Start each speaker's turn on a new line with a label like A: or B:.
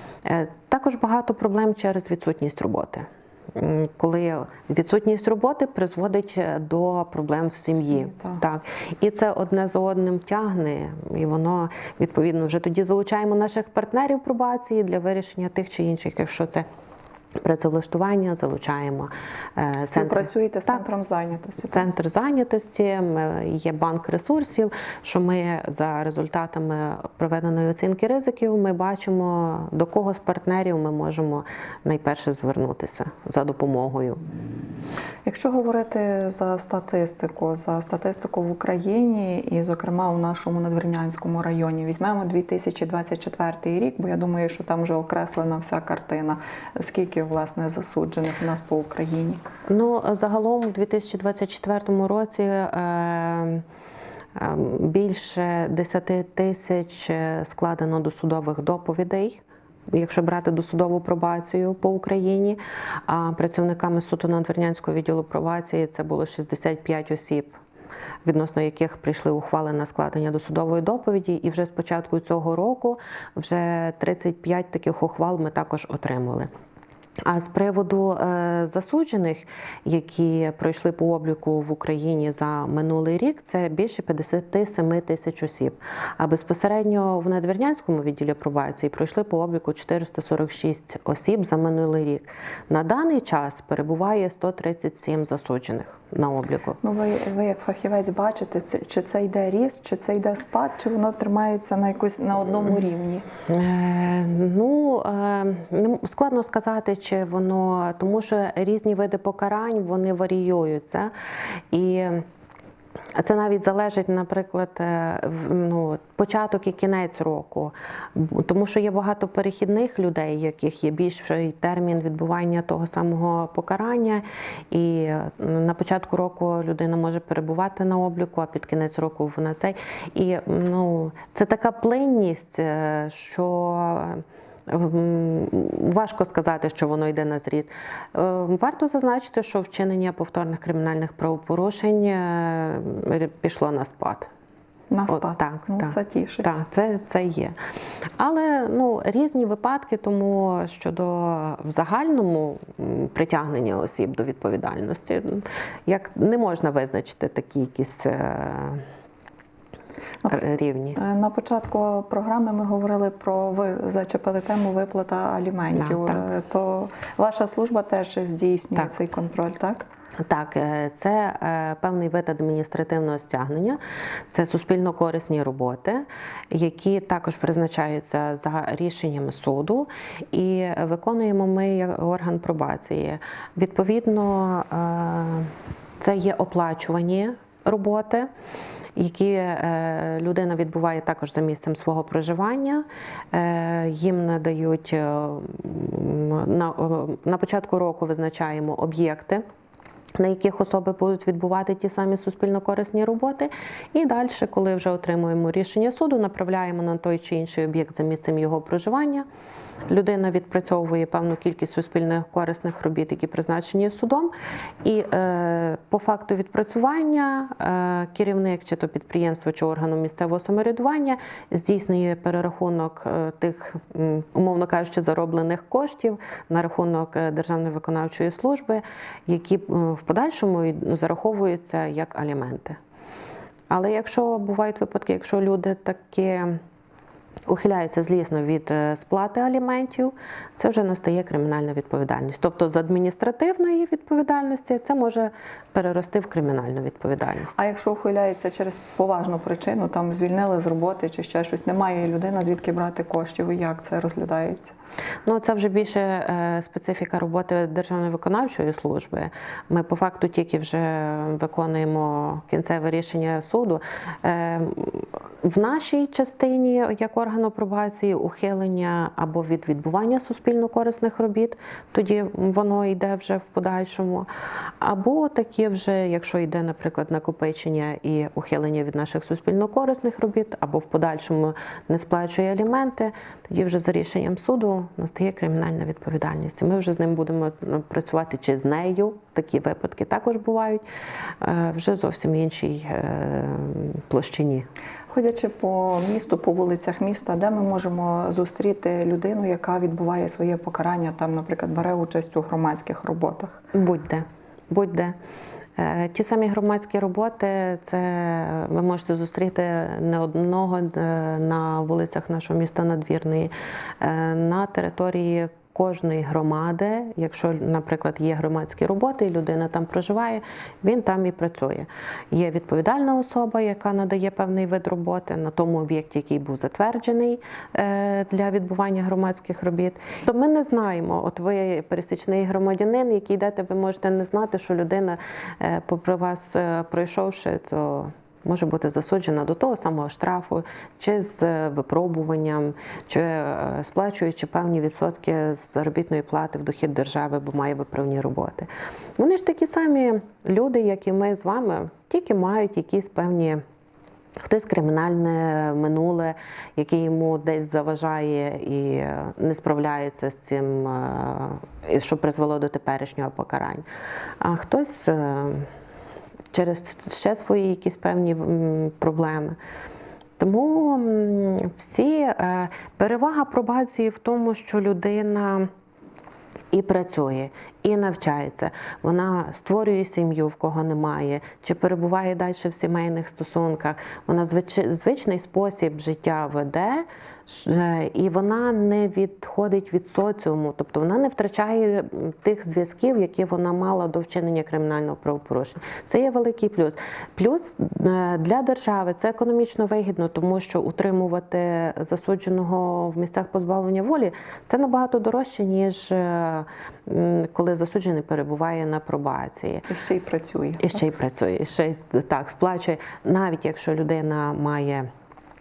A: Також багато проблем через відсутність роботи. Коли відсутність роботи призводить е, до проблем в сім'ї,
B: Сім'ї, так.
A: так і це одне за одним тягне, і воно відповідно вже тоді залучаємо наших партнерів пробації для вирішення тих чи інших, якщо це працевлаштування, залучаємо е.
B: Співпрацюєте з
A: Так.
B: центром зайнятості.
A: Центр зайнятості, ми- є банк ресурсів. Що ми за результатами проведеної оцінки ризиків ми бачимо, до кого з партнерів ми можемо найперше звернутися за допомогою.
B: Якщо говорити за статистику, за статистику в Україні і, зокрема, у нашому надвірнянському районі, візьмемо 2024 рік, бо я думаю, що там вже окреслена вся картина. Скільки власне засуджених у нас по Україні?
A: Ну, загалом у 2024 році е, е, більше 10 тисяч е, складено досудових доповідей. Якщо брати досудову пробацію по Україні, а працівниками суду надвірнянського відділу пробації це було 65 осіб, відносно яких прийшли ухвали на складення досудової доповіді, і вже з початку цього року вже 35 таких ухвал ми також отримали. А з приводу е, засуджених, які пройшли по обліку в Україні за минулий рік, це більше 57 тисяч осіб. А безпосередньо в надвірнянському відділі пробації пройшли по обліку 446 осіб за минулий рік. На даний час перебуває 137 засуджених на обліку.
B: Ну, ви, ви як фахівець бачите, це, чи це йде ріст, чи це йде спад, чи воно тримається на якось на одному рівні?
A: Е, Ну е, складно сказати, чи воно тому, що різні види покарань вони варіюються і. Це навіть залежить, наприклад, е, ну, початок і кінець року, тому що є багато перехідних людей, яких є більший термін відбування того самого покарання. І е, на початку року людина може перебувати на обліку, а під кінець року вона цей. І ну, це така плинність, е, що. М, Важко сказати, що воно йде на зріст. Е, Варто зазначити, що вчинення повторних кримінальних правопорушень е, пішло на спад.
B: На спад.
A: так,
B: ну,
A: так.
B: це тішить.
A: Так, це, це є. Але ну, різні випадки, тому щодо в загальному притягнення осіб до відповідальності, як не можна визначити такі якісь е, рівні.
B: Е, На початку програми ми говорили про ви зачепили тему виплата аліментів.
A: Да, так.
B: Е, То ваша служба теж здійснює
A: Так.
B: цей контроль, так?
A: Так, е, це певний вид адміністративного стягнення, це суспільно корисні роботи, які також призначаються за рішенням суду, і виконуємо ми як орган пробації. Відповідно, це є оплачувані роботи. Які е, людина відбуває також за місцем свого проживання, Е, їм надають е, на, початку року визначаємо об'єкти, на яких особи будуть відбувати ті самі суспільно-корисні роботи. І далі, коли вже отримуємо рішення суду, направляємо на той чи інший об'єкт за місцем його проживання. Людина відпрацьовує певну кількість суспільних корисних робіт, які призначені судом. І е, по факту відпрацювання е, керівник чи то підприємство, чи органу місцевого самоврядування здійснює перерахунок е, тих, умовно кажучи, зароблених коштів на рахунок е, Державної виконавчої служби, які в подальшому зараховуються як аліменти. Але якщо бувають випадки, якщо люди таки ухиляються злісно від е, сплати аліментів, це вже настає кримінальна відповідальність. Тобто з адміністративної відповідальності це може перерости в кримінальну відповідальність.
B: А якщо ухиляється через поважну причину, там звільнили з роботи чи ще щось, немає людина, звідки брати коштів, і як це розглядається?
A: Ну, це вже більше е, специфіка роботи Державної виконавчої служби. Ми по факту тільки вже виконуємо кінцеве рішення суду. Е, В нашій частині, як органу пробації, ухилення або від відбування суспільно-корисних робіт, тоді воно йде вже в подальшому. Або такі вже, якщо йде, наприклад, накопичення і ухилення від наших суспільно-корисних робіт, або в подальшому не сплачує аліменти, тоді вже за рішенням суду настає кримінальна відповідальність. Ми вже з ним будемо ну, працювати чи з нею. Такі випадки також бувають е, вже зовсім іншій е, площині.
B: Ходячи по місту, по вулицях міста, де ми можемо зустріти людину, яка відбуває своє покарання, там, наприклад, бере участь у громадських роботах.
A: Будь-де. Будь-де. Е, Ті самі громадські роботи, це ви можете зустріти не одного е, на вулицях нашого міста Надвірної, е, на території кожної громади, якщо, наприклад, є громадські роботи, і людина там проживає, він там і працює. Є відповідальна особа, яка надає певний вид роботи на тому об'єкті, який був затверджений е, для відбування громадських робіт. То ми не знаємо, от ви пересічний громадянин, який йдете, ви можете не знати, що людина, е, попри вас е, пройшовши, то може бути засуджена до того самого штрафу, чи з е, випробуванням, чи е, сплачуючи певні відсотки з заробітної плати в дохід держави, бо має виправні роботи. Вони ж такі самі люди, як і ми з вами, тільки мають якісь певні. Хтось кримінальне минуле, яке йому десь заважає і е, не справляється з цим, що призвело до теперішнього покарання. А хтось через ще свої якісь певні проблеми. Тому всі е, перевага пробації в тому, що людина і працює, і навчається. Вона створює сім'ю, в кого немає, чи перебуває далі в сімейних стосунках. Вона звичний спосіб життя веде, і вона не відходить від соціуму, тобто вона не втрачає тих зв'язків, які вона мала до вчинення кримінального правопорушення. Це є великий плюс. Плюс е, для держави це економічно вигідно, тому що утримувати засудженого в місцях позбавлення волі це набагато дорожче, ніж е, коли засуджений перебуває на пробації.
B: І ще й працює.
A: І ще й працює, і ще й так сплачує, навіть якщо людина має.